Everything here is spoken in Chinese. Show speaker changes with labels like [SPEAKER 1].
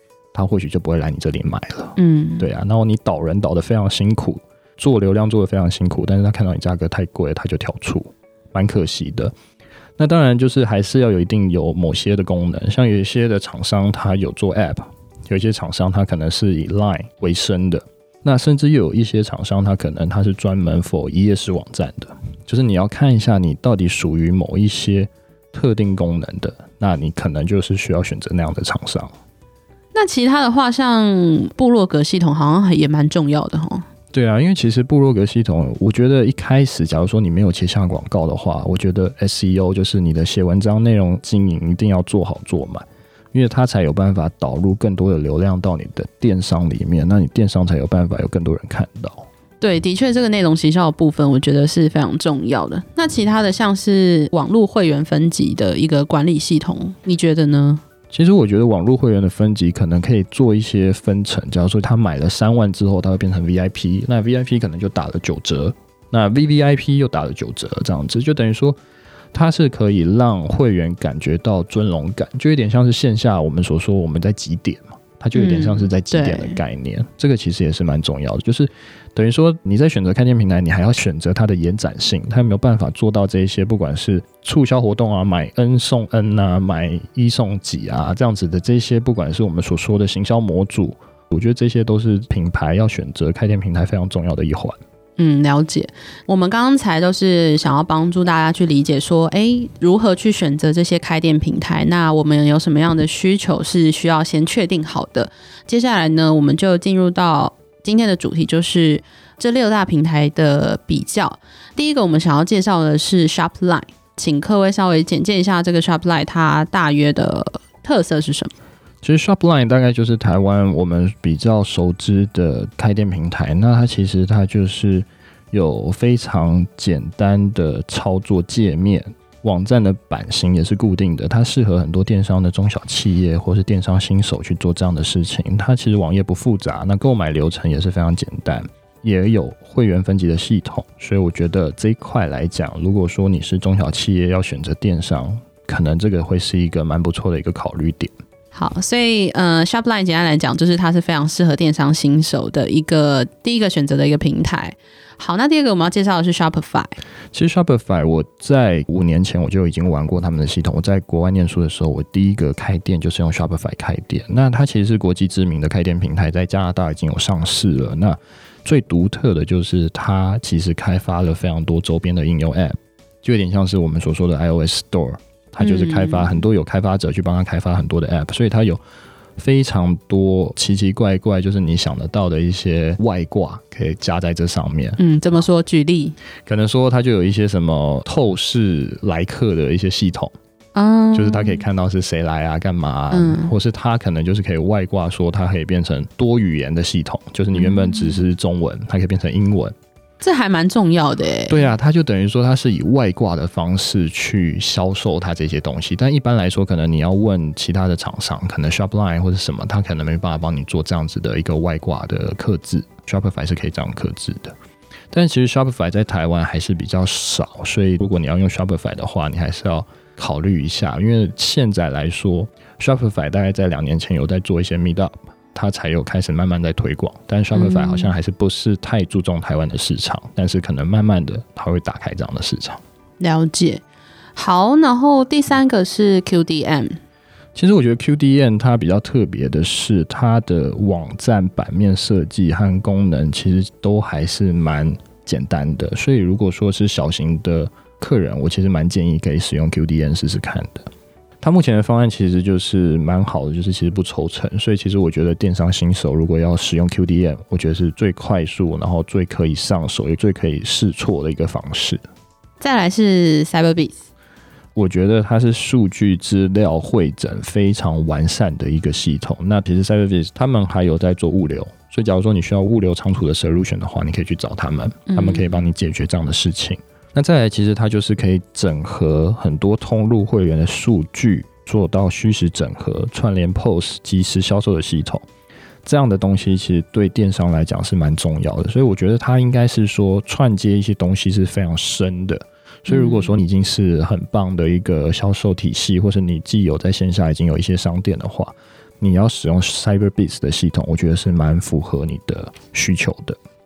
[SPEAKER 1] 他或许就不会来你这里买了。嗯，对啊。然后你导人导得非常辛苦，做流量做得非常辛苦，但是他看到你价格太贵，他就跳出，蛮可惜的。那当然就是还是要有一定有某些的功能，像有一些的厂商他有做 App，有一些厂商它可能是以 Line 为生的，那甚至又有一些厂商它可能它是专门 for 一页式网站的，就是你要看一下你到底属于某一些特定功能的，那你可能就是需要选择那样的厂商。
[SPEAKER 2] 那其他的话，像部落格系统好像也蛮重要的哈。
[SPEAKER 1] 对啊，因为其实部落格系统，我觉得一开始，假如说你没有切下广告的话，我觉得 SEO 就是你的写文章内容经营一定要做好做满，因为它才有办法导入更多的流量到你的电商里面，那你电商才有办法有更多人看到。
[SPEAKER 2] 对，的确，这个内容行销的部分，我觉得是非常重要的。那其他的像是网络会员分级的一个管理系统，你觉得呢？
[SPEAKER 1] 其实我觉得网络会员的分级可能可以做一些分成。假如说他买了三万之后，他会变成 VIP，那 VIP 可能就打了九折，那 VVIP 又打了九折，这样子就等于说它是可以让会员感觉到尊荣感，就有点像是线下我们所说我们在几点嘛。它就有点像是在几点的概念，嗯，这个其实也是蛮重要的。就是等于说你在选择开店平台，你还要选择它的延展性，它有没有办法做到这一些，不管是促销活动啊，买 N 送 N 啊，买一送几啊，这样子的这些，不管是我们所说的行销模组，我觉得这些都是品牌要选择开店平台非常重要的一环。
[SPEAKER 2] 嗯，了解。我们刚才都是想要帮助大家去理解说，诶，如何去选择这些开店平台？那我们有什么样的需求是需要先确定好的？接下来呢，我们就进入到今天的主题，就是这六大平台的比较。第一个，我们想要介绍的是 Shopline，请各位稍微简介一下这个 Shopline，它大约的特色是什么？
[SPEAKER 1] 其实 Shopline 大概就是台湾我们比较熟知的开店平台。那它其实它就是有非常简单的操作界面，网站的版型也是固定的。它适合很多电商的中小企业或是电商新手去做这样的事情。它其实网页不复杂，那购买流程也是非常简单，也有会员分级的系统。所以我觉得这一块来讲，如果说你是中小企业要选择电商，可能这个会是一个蛮不错的一个考虑点。
[SPEAKER 2] 好，所以呃，Shopline 简单来讲，就是它是非常适合电商新手的一个第一个选择的一个平台。好，那第二个我们要介绍的是 Shopify。
[SPEAKER 1] 其实 Shopify 我在五年前我就已经玩过他们的系统。我在国外念书的时候，我第一个开店就是用 Shopify 开店。那它其实是国际知名的开店平台，在加拿大已经有上市了。那最独特的就是它其实开发了非常多周边的应用 App，就有点像是我们所说的 iOS Store。它就是开发很多有开发者去帮他开发很多的 App，所以它有非常多奇奇怪怪，就是你想得到的一些外挂可以加在这上面。
[SPEAKER 2] 嗯，怎么说？举例，
[SPEAKER 1] 可能说它就有一些什么透视来客的一些系统啊，就是它可以看到是谁来啊，干嘛啊，嗯，或是它可能就是可以外挂说它可以变成多语言的系统，就是你原本只是中文，它可以变成英文。
[SPEAKER 2] 这还蛮重要的诶。
[SPEAKER 1] 对啊，它就等于说它是以外挂的方式去销售它这些东西。但一般来说，可能你要问其他的厂商，可能 Shopline 或者什么，它可能没办法帮你做这样子的一个外挂的刻字。Shopify 是可以这样刻字的。但其实 Shopify 在台湾还是比较少，所以如果你要用 Shopify 的话，你还是要考虑一下。因为现在来说，Shopify 大概在两年前有在做一些 Meetup。它才有开始慢慢在推广，但 Shopify 好像还是不是太注重台湾的市场，嗯，但是可能慢慢的它会打开这样的市场。
[SPEAKER 2] 了解。好，然后第三个是 QDM。
[SPEAKER 1] 其实我觉得 QDM 它比较特别的是，它的网站版面设计和功能其实都还是蛮简单的，所以如果说是小型的客人，我其实蛮建议可以使用 QDM 试试看的。它目前的方案其实就是蛮好的，就是其实不抽成，所以其实我觉得电商新手如果要使用 QDM，我觉得是最快速，然后最可以上手，也最可以试错的一个方式。
[SPEAKER 2] 再来是 CyberBase，
[SPEAKER 1] 我觉得它是数据资料汇整非常完善的一个系统。那其实 CyberBase 他们还有在做物流，所以假如说你需要物流仓储的 solution 的话，你可以去找他们，他们可以帮你解决这样的事情。嗯、那再来，其实它就是可以整合很多通路会员的数据，做到虚实整合、串联 POS 即时销售的系统。这样的东西其实对电商来讲是蛮重要的，所以我觉得它应该是说串接一些东西是非常深的。所以如果说你已经是很棒的一个销售体系，或是你既有在线下已经有一些商店的话，你要使用 Cyberbiz 的系统，我觉得是蛮符合你的需求的。